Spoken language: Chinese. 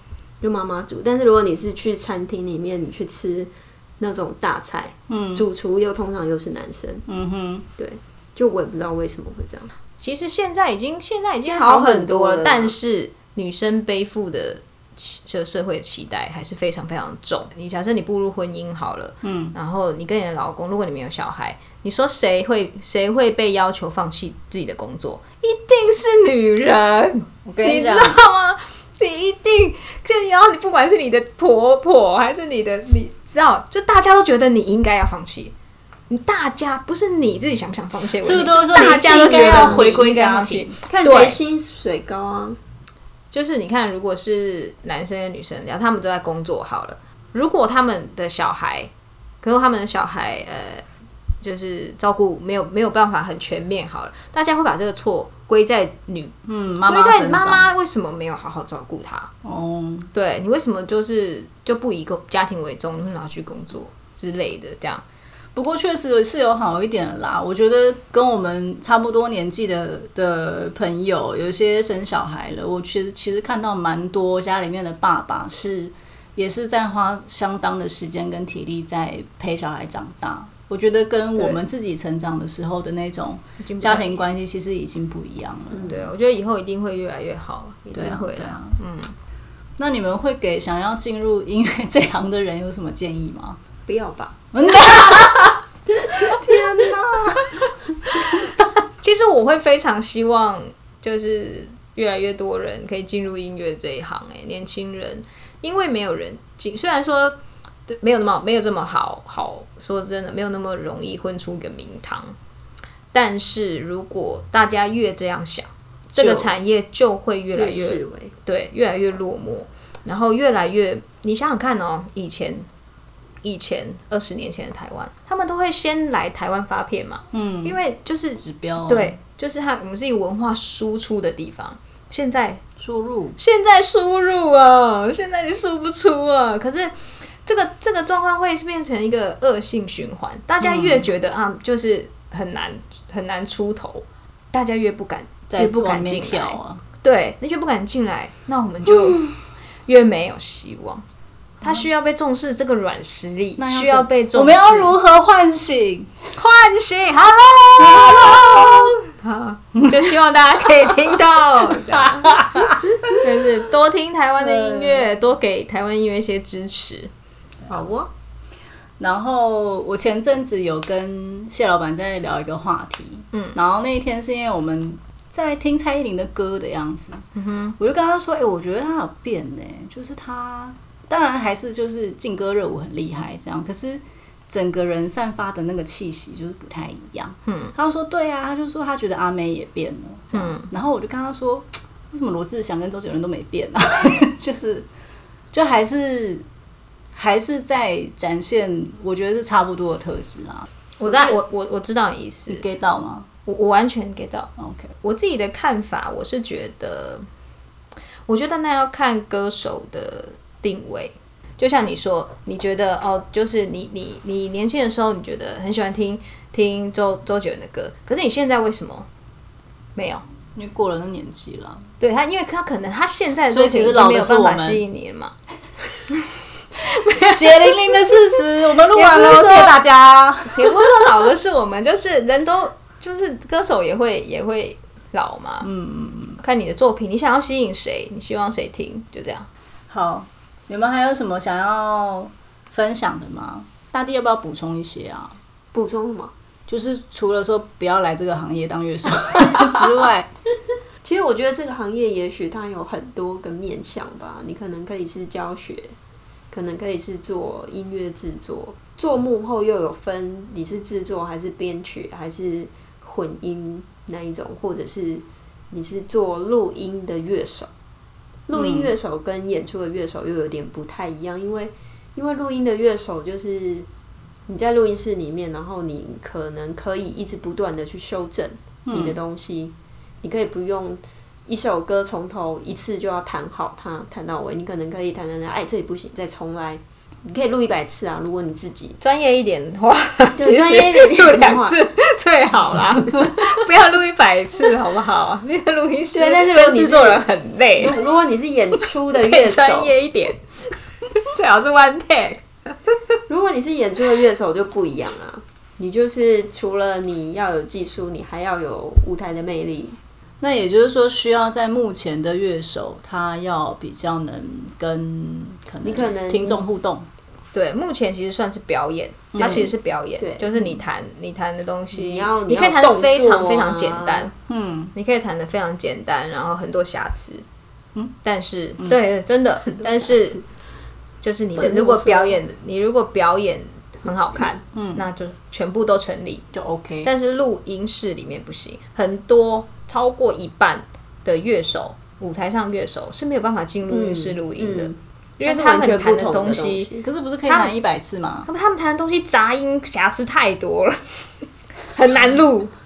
就妈妈煮。但是如果你是去餐厅里面，你去吃那种大菜，嗯主厨又通常又是男生，嗯哼，对，就我也不知道为什么会这样。其实现在已经现在已经在好好很多了，很多了但是女生背负的期这社会的期待还是非常非常重。你假设你步入婚姻好了，嗯，然后你跟你的老公，如果你没有小孩，你说谁会谁会被要求放弃自己的工作？一定是女人，我跟你知道吗？你一定就然后你不管是你的婆婆还是你的，你知道，就大家都觉得你应该要放弃。你大家不是你自己想不想放弃的问题，所以都是说你大家都觉得应该要你回归应该家放弃庭看对谁薪水高啊？就是你看，如果是男生跟女生，然后他们都在工作好了，如果他们的小孩，可是他们的小孩，呃，就是照顾没有没有办法很全面好了，大家会把这个错归在女，嗯，妈妈归在身妈上。妈为什么没有好好照顾他？哦，对你为什么就是就不以工家庭为重，你为什么要去工作之类的？这样不过确实是有好一点的啦。我觉得跟我们差不多年纪的的朋友，有些生小孩了，我其实其实看到蛮多家里面的爸爸是也是在花相当的时间跟体力在陪小孩长大。我觉得跟我们自己成长的时候的那种已经不太家庭关系其实已经不一样了。对，我觉得以后一定会越来越好，一定对啊会对的。啊嗯，那你们会给想要进入音乐这行的人有什么建议吗？不要吧，其实我会非常希望，就是越来越多人可以进入音乐这一行、欸。哎，年轻人，因为没有人进，虽然说对没有那么没有这么好好，说真的，没有那么容易混出一个名堂。但是如果大家越这样想，这个就产业就会越来被越视为对，越来越落寞，然后越来越，你想想看哦，以前。以前二十年前的台湾，他们都会先来台湾发片嘛，嗯，因为就是指标、啊对，就是它，我们是一个文化输出的地方。现在输入现在输入啊，现在你输不出啊。可是这个这个状况会变成一个恶性循环，大家越觉嗯得、啊，就是很难很难出头，大家越不敢，在越不往敢面进跳来，啊，嗯对，那越不敢进来，那我们就越没有希望。他需要被重视这个软实力那，要需要怎被重视。我们要如何唤醒？唤醒，Hello，Hello，好，就希望大家可以听到，这 样就是多听台湾的音乐，多给台湾音乐一些支持。好哦，然后我前阵子有跟谢老板在聊一个话题，嗯，然后那一天是因为我们在听蔡依林的歌的样子，嗯哼，我就跟他说，哎、我觉得她有变呢、就是她当然还是就是劲歌热舞很厉害这样，可是整个人散发的那个气息就是不太一样，嗯，他就说对啊，他就说他觉得阿妹也变了这样，然后我就跟他说，为什么罗志祥跟周杰伦都没变啊？ 就是就还是还是在展现，我觉得是差不多的特质啊。我在我我我知道你意思你，get 到吗我我完全 get 到。 ？OK，我自己的看法，我是觉得，我觉得那要看歌手的定位。就像你说，你觉得哦，就是你你你年轻的时候，你觉得很喜欢听听周周杰伦的歌，可是你现在为什么没有？因为过了那年纪了，对他，因为他可能他现在的所以作其品实已经老的没有是办我法们吸引你了嘛。 血淋淋的事实，我们录完了，也谢不是说谢大家。也不是说老的是我们，就是人都就是歌手也会也会老嘛。嗯嗯，看你的作品，你想要吸引谁，你希望谁听，就这样。 好，你们还有什么想要分享的吗？大地要不要补充一些啊？补充什么？就是除了说不要来这个行业当 乐手之外，其实我觉得这个行业也许它有很多个面向吧，你可能可以是教学，可能可以是做音乐制作，做幕后又有分你是制作还是编曲还是混音那一种，或者是你是做录音的乐手。录音乐手跟演出的乐手又有点不太一样，因为因为录音的乐手就是你在录音室里面，然后你可能可以一直不断的去修正你的东西，你可以不用一首歌从头一次就要弹好它，弹到尾，你可能可以弹弹弹，哎，这里不行，再重来。你可以录一百次啊，如果你自己专业一点的话，其专业一点实录的两话次 最好啦， 不要录一百次，好不好？那个录音师对但是如果跟你制是作人很累如，如果你是演出的可乐以手，专业一点， 最好是 one take。如果你是演出的乐手就不一样啊，你就是除了你要有技术，你还要有舞台的魅力，那也就是说，需要在目前的乐手，他要比较能跟可能你可能听众互动，对，目前其实算是表演，它其实是表演，嗯对就是你弹你弹的东西，你要你可以你弹要的动作非常啊非常简单，嗯，你可以弹的非常简单，然后很多瑕疵，嗯，但是对，真 的，但是就是你不的能这如果么说表演，你如果表演很好看，嗯，那就全部都成立，就 OK。但是录音室里面不行，很多超过一半的乐手，舞台上乐手是没有办法进录音室录音的，嗯因为它是他完们全弹不同的东东西西可是不是可以他弹一百次吗他们他们弹的东西杂音瑕疵太多了， 很难录。